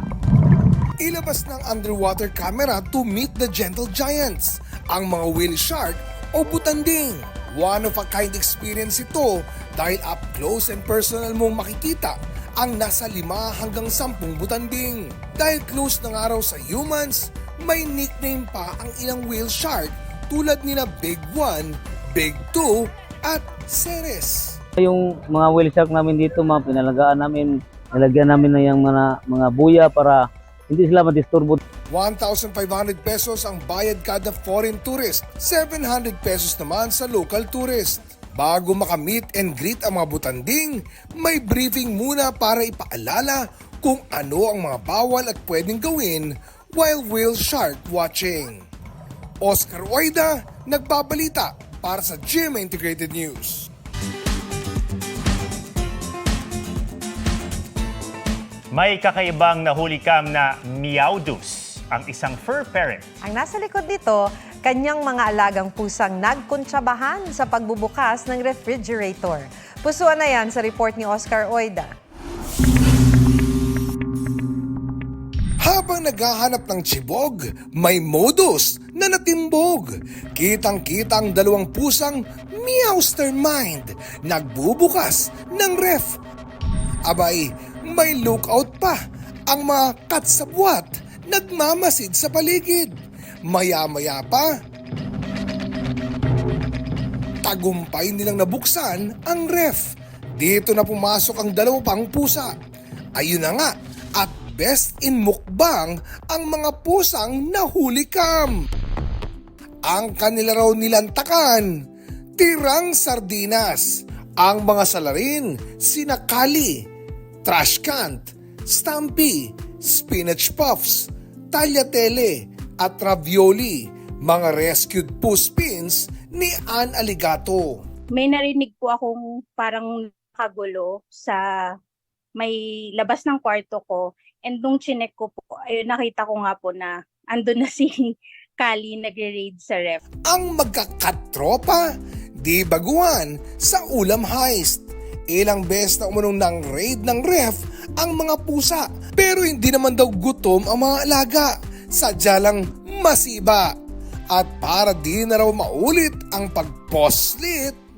Ilabas ng underwater camera to meet the gentle giants, ang mga whale shark o butanding. One of a kind experience ito dahil up close and personal mong makikita ang nasa lima hanggang sampung butanding. Dahil close ng araw sa humans, may nickname pa ang ilang whale shark tulad nina Big 1, Big 2 at Ceres. Yung mga whale shark namin dito, mga pinalagaan namin, nilagyan namin na yung mga, mga buya para hindi sila madisturbo. 1,500 pesos ang bayad kada foreign tourist, 700 pesos naman sa local tourist. Bago makamit and greet ang mga butanding, may briefing muna para ipaalala kung ano ang mga bawal at pwedeng gawin while whale shark watching. Oscar Oida, nagbabalita para sa GMA Integrated News. May kakaibang nahuli cam na Meowdus, ang isang fur parent. Ang nasa likod nito, kanyang mga alagang pusang nagkuntsabahan sa pagbubukas ng refrigerator. Pusuan na yan sa report ni Oscar Oida. Habang naghahanap ng chibog, may modus na natimbog. Kitang-kita ang dalawang pusang Meowstermind nagbubukas ng ref. Abay, may lookout pa ang mga katsabwat nagmamasid sa paligid. Maya-maya pa, tagumpay nilang nabuksan ang ref. Dito na pumasok ang dalawa pang pusa. Ayun na nga, at best in mukbang ang mga pusang nahuli kam. Ang kanila raw nilantakan, tirang sardinas. Ang mga salarin, sinakali, trash cant, stampy, spinach puffs, tagliatelle, at ravioli, mga rescued puspins ni Ann Aligato. may narinig po akong parang kagulo sa may labas ng kwarto ko. And nung chinek ko po, ayun, nakita ko nga po na andun na si Kali nagre-raid sa ref. ang magkakatropa, di baguhan sa ulam heist. Ilang beses na umunong ng raid ng ref ang mga pusa pero hindi naman daw gutom ang mga alaga. Sadya lang masiba. At para di na raw maulit ang pagposlit,